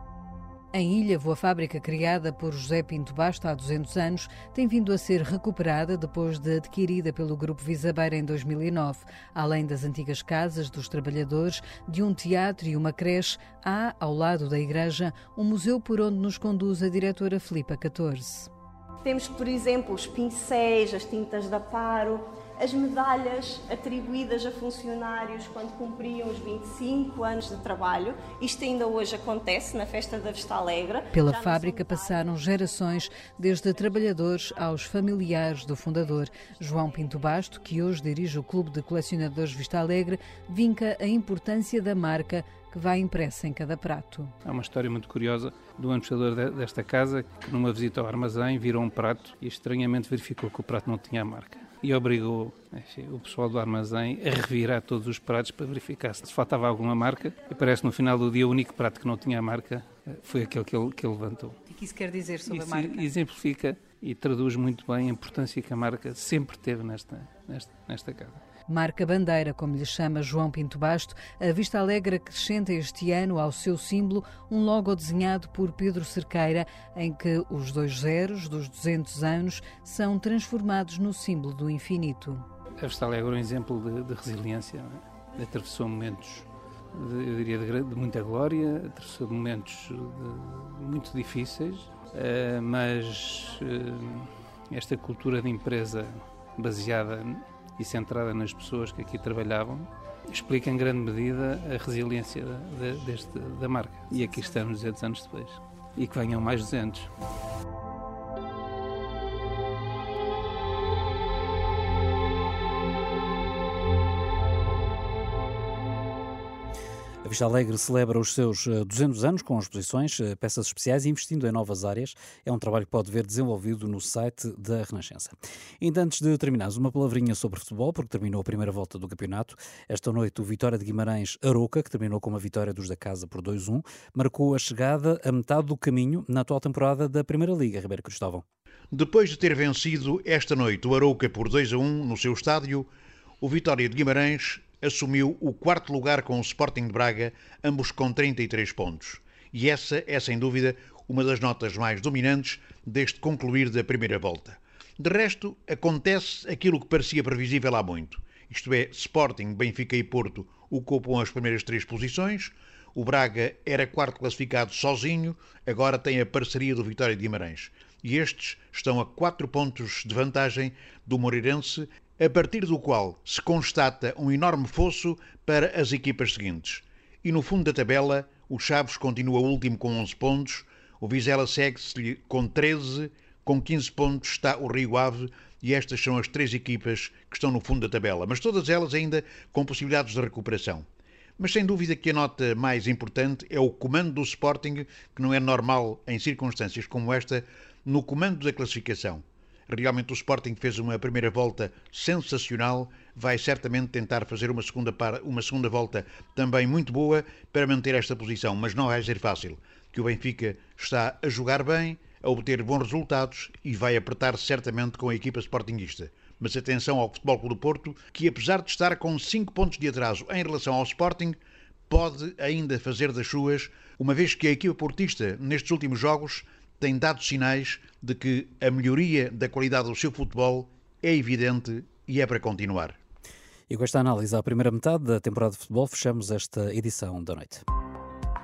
Em Ilhavo, a fábrica criada por José Pinto Basto há 200 anos tem vindo a ser recuperada depois de adquirida pelo Grupo Visabeira em 2009. Além das antigas casas dos trabalhadores, de um teatro e uma creche, há, ao lado da igreja, um museu por onde nos conduz a diretora Filipa 14. Temos, por exemplo, os pincéis, as tintas da Paro, as medalhas atribuídas a funcionários quando cumpriam os 25 anos de trabalho. Isto ainda hoje acontece na Festa da Vista Alegre. Pela Já fábrica passaram gerações, desde trabalhadores aos familiares do fundador. João Pinto Basto, que hoje dirige o Clube de Colecionadores Vista Alegre, vinca a importância da marca que vai impressa em cada prato. Há uma história muito curiosa do administrador desta casa que, numa visita ao armazém, virou um prato e estranhamente verificou que o prato não tinha a marca e obrigou enfim, o pessoal do armazém a revirar todos os pratos para verificar se faltava alguma marca. E parece que no final do dia o único prato que não tinha a marca eh, foi aquele que ele, que ele levantou. O que isso quer dizer sobre isso a marca? exemplifica e traduz muito bem a importância que a marca sempre teve nesta, nesta, nesta casa. Marca bandeira, como lhe chama João Pinto Basto, a Vista Alegre acrescenta este ano ao seu símbolo um logo desenhado por Pedro Cerqueira, em que os dois zeros dos 200 anos são transformados no símbolo do infinito. A Vista Alegre é um exemplo de, de resiliência. É? Atravessou momentos, de, eu diria, de, de, muita glória, atravessou momentos muito difíceis, uh, mas uh, esta cultura de empresa baseada e centrada nas pessoas que aqui trabalhavam, explica em grande medida a resiliência da, deste, da marca. E aqui estamos 200 anos depois. E que venham mais 200. Vista Alegre celebra os seus 200 eh, anos com exposições, eh, peças especiais e investindo em novas áreas. É um trabalho que pode ver desenvolvido no site da Renascença. Ainda antes de terminarmos, uma palavrinha sobre futebol, porque terminou a primeira volta do campeonato. Esta noite, o Vitória de Guimarães Aroca, que terminou com uma vitória dos da casa por 2-1, marcou a chegada a metade do caminho na atual temporada da Primeira Liga, Ribeiro Cristóvão. Depois de ter vencido esta noite o Arouca por 2 a 1 no seu estádio, o Vitória de Guimarães assumiu o quarto lugar com o Sporting de Braga, ambos com 33 pontos. E essa é, sem dúvida, uma das notas mais dominantes deste concluir da primeira volta. De resto, acontece aquilo que parecia previsível há muito. Isto é, Sporting, Benfica e Porto ocupam as primeiras três posições. O Braga era quarto classificado sozinho, agora tem a parceria do Vitória de Guimarães. E estes estão a quatro pontos de vantagem do Moreirense a partir do qual se constata um enorme fosso para as equipas seguintes. E no fundo da tabela, o Chaves continua último com 11 pontos, o Vizela segue-se com 13, com 15 pontos está o Rio Ave e estas são as três equipas que estão no fundo da tabela, mas todas elas ainda com possibilidades de recuperação. Mas sem dúvida que a nota mais importante é o comando do Sporting, que não é normal em circunstâncias como esta, no comando da classificação. Realmente o Sporting fez uma primeira volta sensacional, vai certamente tentar fazer uma segunda, par, uma segunda volta também muito boa para manter esta posição, mas não vai ser fácil, que o Benfica está a jogar bem, a obter bons resultados e vai apertar certamente com a equipa sportinguista. Mas atenção ao Futebol Clube do Porto, que apesar de estar com 5 pontos de atraso em relação ao Sporting, pode ainda fazer das suas, uma vez que a equipa portista, nestes últimos jogos, tem dado sinais de que a melhoria da qualidade do seu futebol é evidente e é para continuar. E com esta análise à primeira metade da temporada de futebol, fechamos esta edição da noite.